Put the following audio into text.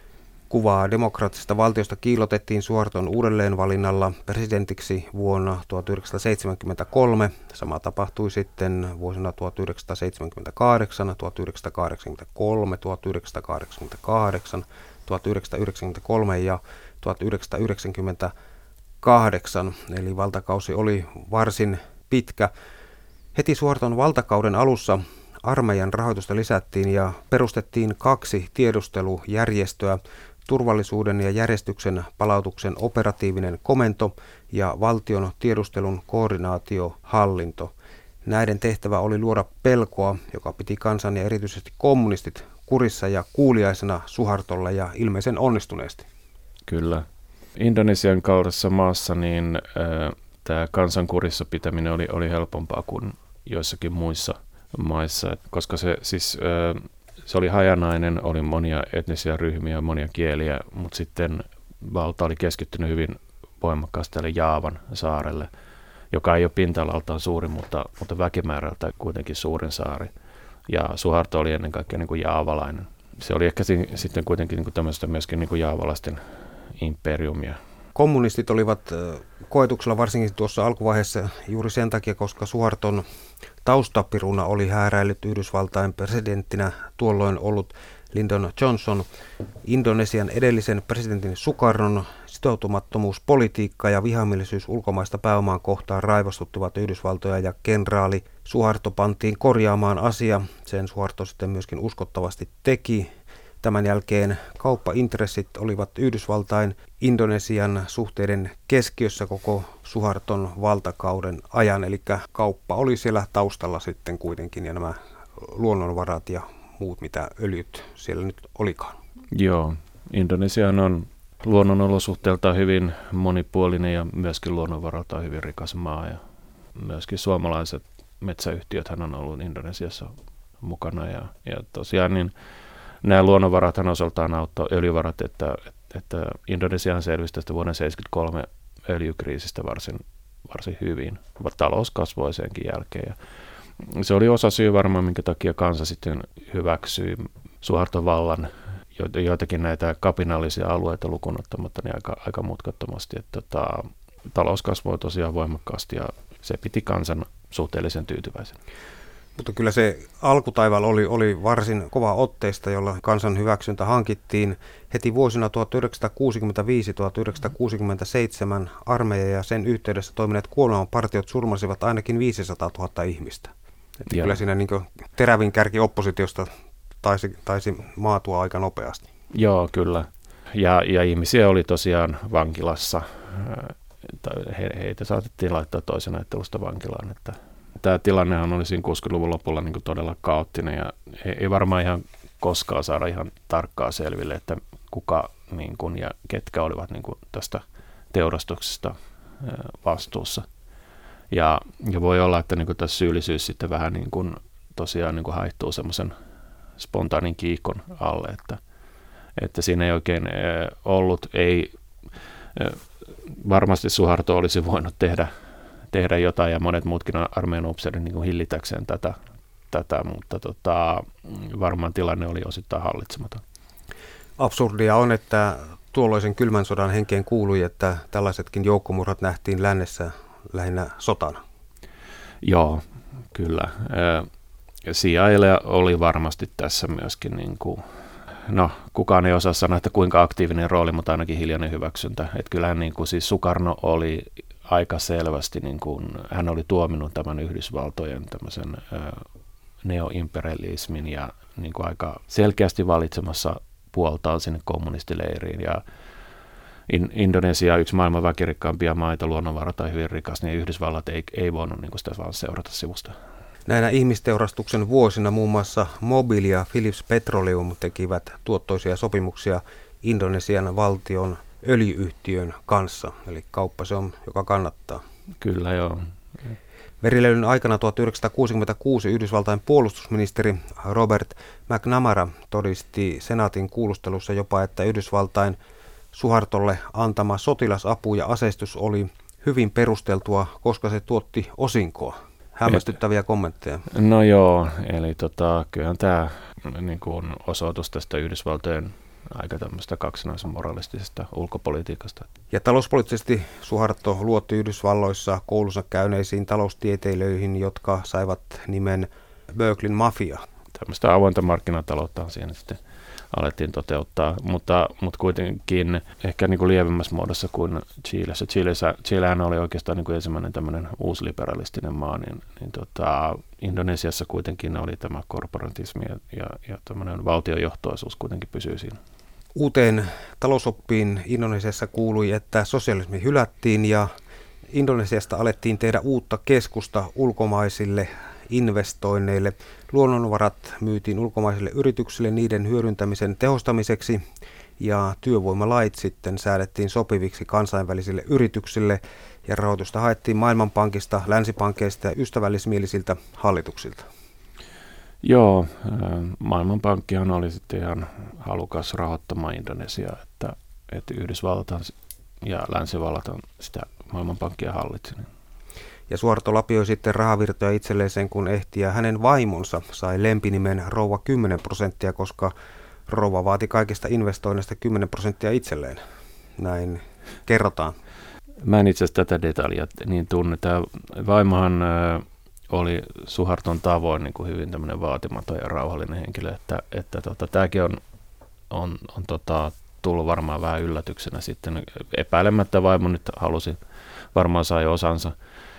Kuvaa demokraattisesta valtiosta kiilotettiin Suharton uudelleenvalinnalla presidentiksi vuonna 1973. Sama tapahtui sitten vuosina 1978, 1983, 1988, 1993 ja 1998, eli valtakausi oli varsin pitkä. Heti Suorton valtakauden alussa armeijan rahoitusta lisättiin ja perustettiin kaksi tiedustelujärjestöä, turvallisuuden ja järjestyksen palautuksen operatiivinen komento ja valtion tiedustelun koordinaatiohallinto. Näiden tehtävä oli luoda pelkoa, joka piti kansan ja erityisesti kommunistit kurissa ja kuuliaisena Suhartolla ja ilmeisen onnistuneesti. Kyllä. Indonesian kaltaisessa maassa niin äh, tämä kansan kurissa pitäminen oli, oli helpompaa kuin joissakin muissa maissa, koska se siis se oli hajanainen, oli monia etnisiä ryhmiä, monia kieliä, mutta sitten valta oli keskittynyt hyvin voimakkaasti tälle Jaavan saarelle, joka ei ole pinta-alaltaan suuri, mutta, mutta väkimäärältä kuitenkin suurin saari. Ja Suharto oli ennen kaikkea niin kuin jaavalainen. Se oli ehkä si- sitten kuitenkin niin kuin tämmöistä myöskin niin kuin jaavalaisten imperiumia. Kommunistit olivat koetuksella varsinkin tuossa alkuvaiheessa juuri sen takia, koska Suharton taustapiruna oli hääräillyt Yhdysvaltain presidenttinä tuolloin ollut Lyndon Johnson, Indonesian edellisen presidentin Sukarnon sitoutumattomuus politiikka ja vihamielisyys ulkomaista pääomaan kohtaan raivostuttivat Yhdysvaltoja ja kenraali Suharto pantiin korjaamaan asia. Sen Suharto sitten myöskin uskottavasti teki. Tämän jälkeen kauppaintressit olivat Yhdysvaltain Indonesian suhteiden keskiössä koko Suharton valtakauden ajan, eli kauppa oli siellä taustalla sitten kuitenkin ja nämä luonnonvarat ja muut, mitä öljyt siellä nyt olikaan. Joo, Indonesian on luonnonolosuhteeltaan hyvin monipuolinen ja myöskin luonnonvaraltaan hyvin rikas maa. Ja myöskin suomalaiset metsäyhtiöt on ollut Indonesiassa mukana. Ja, ja tosiaan niin nämä luonnonvarat osaltaan auttoi öljyvarat, että, että Indonesian selvisi tästä vuoden 1973 öljykriisistä varsin, varsin hyvin. Talous kasvoi senkin jälkeen. Ja se oli osa syy varmaan, minkä takia kansa sitten hyväksyi suhartovallan joitakin näitä kapinallisia alueita lukunottamatta niin aika, aika mutkattomasti. Että, tota, talous kasvoi tosiaan voimakkaasti ja se piti kansan suhteellisen tyytyväisen. Mutta kyllä se alkutaival oli, oli varsin kova otteista, jolla kansan hyväksyntä hankittiin. Heti vuosina 1965-1967 armeija ja sen yhteydessä toimineet kuolemanpartiot surmasivat ainakin 500 000 ihmistä. Että kyllä siinä niin terävin kärki oppositiosta taisi, taisi maatua aika nopeasti. Joo, kyllä. Ja, ja ihmisiä oli tosiaan vankilassa. He, heitä saatettiin laittaa toisen ajattelusta vankilaan. Että tämä tilannehan oli siinä 60-luvun lopulla niin todella kaoottinen ja ei varmaan ihan koskaan saada ihan tarkkaa selville, että kuka niin kuin, ja ketkä olivat niin kuin, tästä teurastuksesta vastuussa. Ja, ja voi olla, että niin kuin, tässä syyllisyys sitten vähän niin kuin, tosiaan niin kuin haihtuu semmoisen spontaanin kiikon alle, että, että siinä ei oikein ollut, ei varmasti Suharto olisi voinut tehdä tehdä jotain ja monet muutkin armeijan upseerit niin hillitäkseen tätä, tätä mutta tota, varmaan tilanne oli osittain hallitsematon. Absurdia on, että tuolloisen kylmän sodan henkeen kuului, että tällaisetkin joukkomurhat nähtiin lännessä lähinnä sotana. Joo, kyllä. CIA oli varmasti tässä myöskin, niin kuin, no kukaan ei osaa sanoa, että kuinka aktiivinen rooli, mutta ainakin hiljainen hyväksyntä. Että kyllähän niin kuin siis Sukarno oli aika selvästi, niin kuin, hän oli tuominut tämän Yhdysvaltojen tämmöisen neoimperialismin ja niin kuin aika selkeästi valitsemassa puoltaan sinne kommunistileiriin. Ja, in, Indonesia yksi maailman väkirikkaampia maita, luonnonvara tai hyvin rikas, niin Yhdysvallat ei, ei voinut niin sitä vaan seurata sivusta. Näinä ihmisteurastuksen vuosina muun muassa Mobil ja Philips Petroleum tekivät tuottoisia sopimuksia Indonesian valtion öljyyhtiön kanssa. Eli kauppa se on, joka kannattaa. Kyllä joo. Verilöylyn aikana 1966 Yhdysvaltain puolustusministeri Robert McNamara todisti senaatin kuulustelussa jopa, että Yhdysvaltain Suhartolle antama sotilasapu ja aseistus oli hyvin perusteltua, koska se tuotti osinkoa. Hämmästyttäviä kommentteja. No joo, eli tota, kyllähän tämä niin kuin osoitus tästä Yhdysvaltojen aika tämmöistä kaksinaisen moralistisesta ulkopolitiikasta. Ja talouspoliittisesti Suharto luotti Yhdysvalloissa koulunsa käyneisiin taloustieteilijöihin, jotka saivat nimen Berklin Mafia. Tämmöistä avointa markkinataloutta on siinä sitten alettiin toteuttaa, mutta, mutta kuitenkin ehkä niin kuin lievemmässä muodossa kuin Chiilessä. Chiilessä Chilehän oli oikeastaan niin kuin ensimmäinen tämmöinen uusliberalistinen maa, niin, niin tota, Indonesiassa kuitenkin oli tämä korporatismi ja, ja, ja tämmöinen valtiojohtoisuus kuitenkin pysyy siinä. Uuteen talousoppiin Indonesiassa kuului, että sosialismi hylättiin ja Indonesiasta alettiin tehdä uutta keskusta ulkomaisille investoinneille. Luonnonvarat myytiin ulkomaisille yrityksille niiden hyödyntämisen tehostamiseksi ja työvoimalait sitten säädettiin sopiviksi kansainvälisille yrityksille ja rahoitusta haettiin Maailmanpankista, länsipankeista ja ystävällismielisiltä hallituksilta. Joo, Maailmanpankkihan oli sitten ihan halukas rahoittamaan Indonesiaa, että, että Yhdysvallat ja länsivallat sitä Maailmanpankkia hallitsi. Ja Suorto lapioi sitten rahavirtoja itselleen sen, kun ehti, ja hänen vaimonsa sai lempinimen Rouva 10 prosenttia, koska Rouva vaati kaikista investoinneista 10 prosenttia itselleen. Näin kerrotaan. Mä en itse asiassa tätä detaljia niin tunne. Tämä vaimohan oli Suharton tavoin niin kuin hyvin tämmöinen vaatimaton ja rauhallinen henkilö, että, että tota, tämäkin on, on, on tota, tullut varmaan vähän yllätyksenä sitten. Epäilemättä vaimo nyt halusi, varmaan sai osansa –